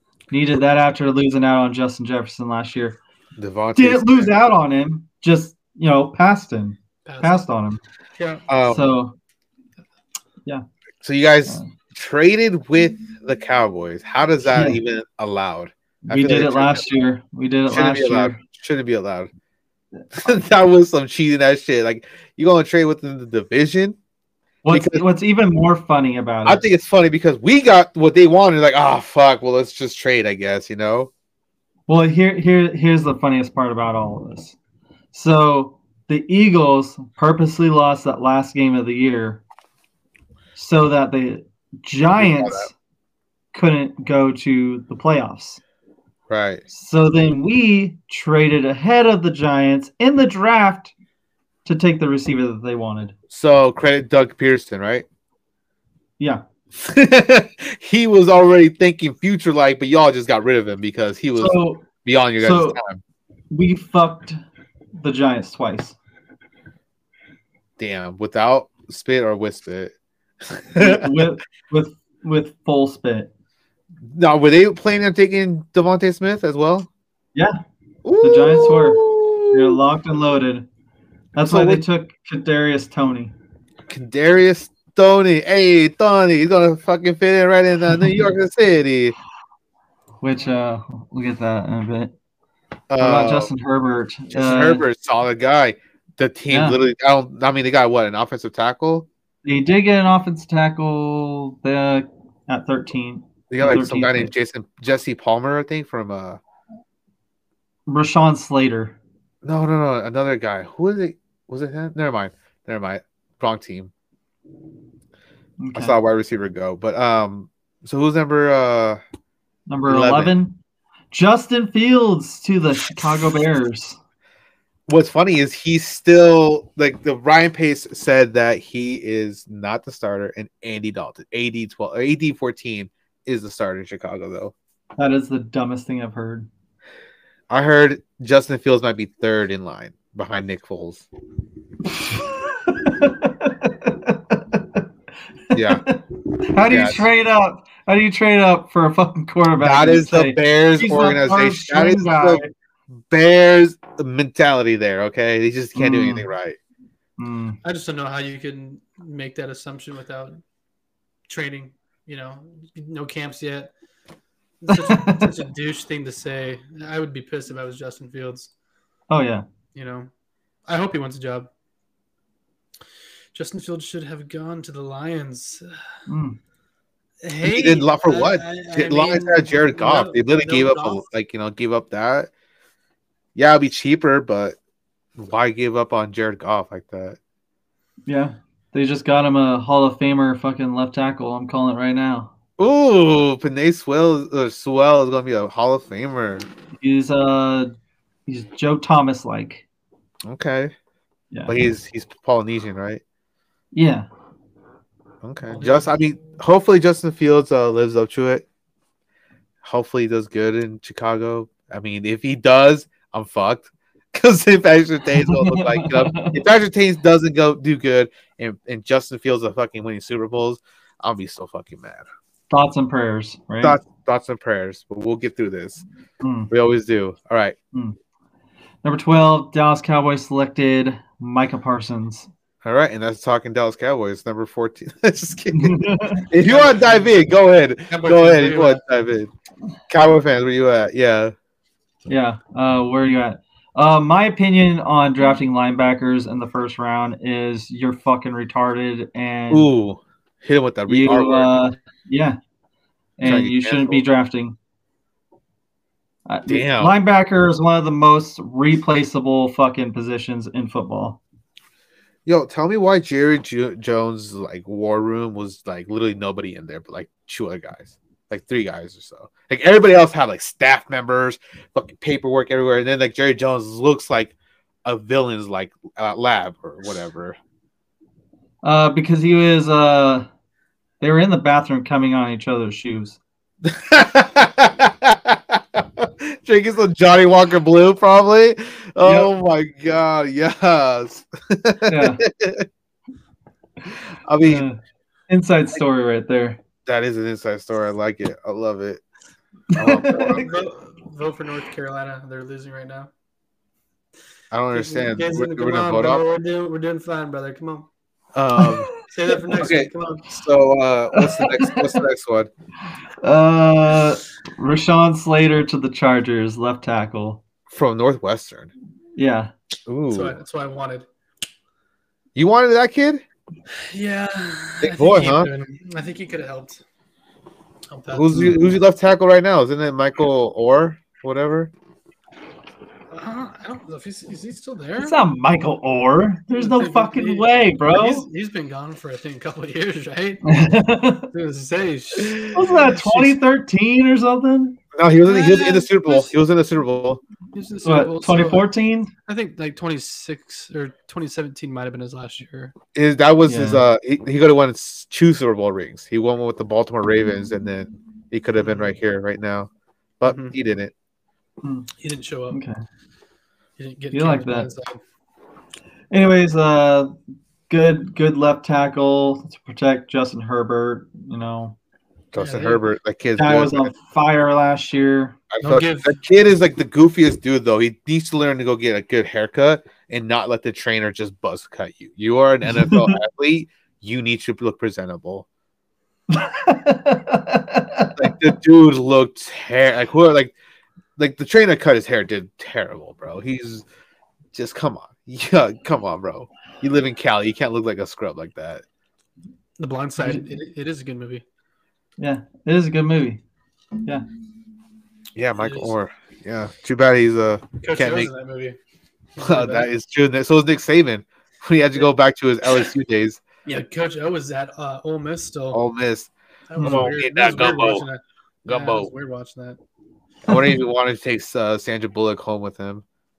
Needed that after losing out on Justin Jefferson last year. Devontae Didn't lose Smith. out on him, just, you know, passed him, Pass. passed on him. Yeah. Um, so, So, you guys uh, traded with the Cowboys. How does that Yeah. even allowed? I we feel did like it last year. We did it Shouldn't last be allowed. year. Shouldn't be allowed. that was some cheating ass shit. Like you gonna trade within the division? What's, Because- what's even more funny about it? I think it's funny because we got what they wanted. Like, ah, fuck. Well, let's just trade, I guess. You know. Well, here, here, here's the funniest part about all of this. So the Eagles purposely lost that last game of the year, so that the Giants couldn't go to the playoffs. Right. So then we traded ahead of the Giants in the draft to take the receiver that they wanted. So credit Doug Pearson, right? Yeah, he was already thinking future like, but y'all just got rid of him because he was so beyond your guys' so- time. we fucked the Giants twice. Damn, without spit or with spit. with, with with with full spit. now, were they planning on taking Devontae Smith as well? Yeah, the Giants were. They're Ooh. locked and loaded. That's So why they what- took Kadarius Tony. Kadarius Stoney. Hey, Tony, he's gonna fucking fit in right in uh, New York City. Which uh, we'll get that in a bit. Uh, What about Justin Herbert? Justin Uh, Herbert, solid guy. The team yeah. literally, I don't, I mean, they got what an offensive tackle. They did get an offense tackle uh, at 13. They got like some guy 13th. named Jason Jesse Palmer, I think, from uh, Rashawn Slater. no, no, no, another guy. Who is it? Was it him? Never mind, never mind. Wrong team. I Okay. saw a wide receiver go, but um, so who's number uh, Number 11. 11. Justin Fields to the Chicago Bears. what's funny is he's still like the Ryan Pace said that he is not the starter, and Andy Dalton, AD twelve, or AD fourteen, is the starter in Chicago. Though That is the dumbest thing I've heard. I heard Justin Fields might be third in line behind Nick Foles. Yeah, How do Yeah. you trade up? How do you trade up for a fucking quarterback? that and is say, the Bears "He's the organization. That first is guy." the Bears mentality. There, okay, they just can't do Mm. anything right. Hmm. I just don't know how you can make that assumption without training. You know, no camps yet. It's Such a, it's such a douche thing to say. I would be pissed if I was Justin Fields. Oh yeah. You know, I hope he wants a job. Justin Fields should have gone to the Lions. Hmm. Hey, did lo- for what? I- I As long as mean, they had Jared Goff, no- they literally no gave up, Goff. a, like you know, gave up that. Yeah, it'd be cheaper, but why give up on Jared Goff like that? Yeah. They just got him a Hall of Famer fucking left tackle. I'm calling it right now. Ooh, Panay Swell, uh, Swell is gonna be a Hall of Famer. He's uh he's Joe Thomas like. Okay, Yeah. but he's he's Polynesian, right? yeah. Okay, just I mean, hopefully Justin Fields uh, lives up to it. Hopefully, he does good in Chicago. I mean, if he does, I'm fucked. Because if Patrick Tate's gonna look like you know, if Patrick Tatum doesn't go do good and, and Justin Fields are fucking winning Super Bowls, I'll be so fucking mad. Thoughts and prayers, right? Thoughts, thoughts and prayers, but we'll get through this. Hmm. We always do. All right. Number twelve, Dallas Cowboys selected Micah Parsons. All right. And that's talking Dallas Cowboys, number 14. Just Mm-hmm. kidding. If you want to dive in, go ahead. Cowboy Go fans, where you ahead. If you want to dive in. Cowboy fans, where you at? Yeah. Yeah. Uh, where are you at? Uh, my opinion on drafting linebackers in the first round is you're fucking retarded and Ooh. Hit him with that. Re- Mm. you, R word. uh, yeah, Trying to and get you shouldn't be canceled. drafting. Uh, Damn. Linebacker is one of the most replaceable fucking positions in football. Yo, tell me why Jerry jo- Jones' like war room was like literally nobody in there, but like two other guys, like three guys or so. Like everybody else had like staff members, fucking paperwork everywhere, and then like Jerry Jones looks like a villain's like uh, lab or whatever. Uh, because he was, uh, they were in the bathroom coming on each other's shoes. Drinking some Johnny Walker Blue, probably. Oh my god, yes. Yeah. I mean, Uh, inside story right there. that is an inside story. I like it. I love it. I want more. vote, vote for North Carolina. They're losing right now. I don't understand. Guys, We're, come we're gonna on, vote bro. off. We're doing, we're doing fine, brother. Come on. Um, Say that for next Okay. week. Come on. so uh, what's the next? What's the next one? Uh, Rashawn Slater to the Chargers, left tackle. From Northwestern. Yeah, Ooh, That's what, that's what I wanted. you wanted that kid? Yeah. Big boy, huh? I think he could have helped. helped that. Who's your, who's your left tackle right now? Isn't it Michael Orr? Whatever. Uh, I don't know if he's is he still there. it's not Michael Orr. There's no fucking way, He's, bro. he's been gone for I think a couple of years, right? Wasn't Dude, say, sh- that 2013 or something? No, he was in the, he was in Uh, the Super Bowl. He was in the Super Bowl. he's in the Super What Bowl, so 2014? I think like 26 or 2017 might have been his last year. Is that was his Yeah. uh he, he could have won s- two Super Bowl rings. He won one with the Baltimore Ravens, and then he could have been right here, right now, but Mhm. he didn't. He didn't show up. Okay. He didn't get. You like Cameron that. Johnson. Anyways, uh, good good left tackle to protect Justin Herbert. You know, Justin they- Herbert, that kid's guy good. was um, on fire last year. I Don't thought- give- That kid is like the goofiest dude, though. He needs to learn to go get a good haircut and not let the trainer just buzz cut you. You are an NFL athlete. You need to look presentable. Like the dude looked ter- like who like like the trainer cut his hair did terrible, bro. He's just come on, yeah, come on, bro. You live in Cali, you can't look like a scrub like that. The Blind Side. It, it is a good movie. yeah, it is a good movie. Yeah, Yes. Michael Orr. Yeah, too bad he's uh Coach Can't O's make- Oh, in that movie. that is true. So is Nick Saban. He had to go back to his LSU days. yeah, Coach O was at uh, Ole Miss still. Ole Miss. That was Come on, weird. get That was that weird gumbo. watching that. Gumbo. Yeah, it was weird watching that. I wonder if he wanted to take uh, Sandra Bullock home with him.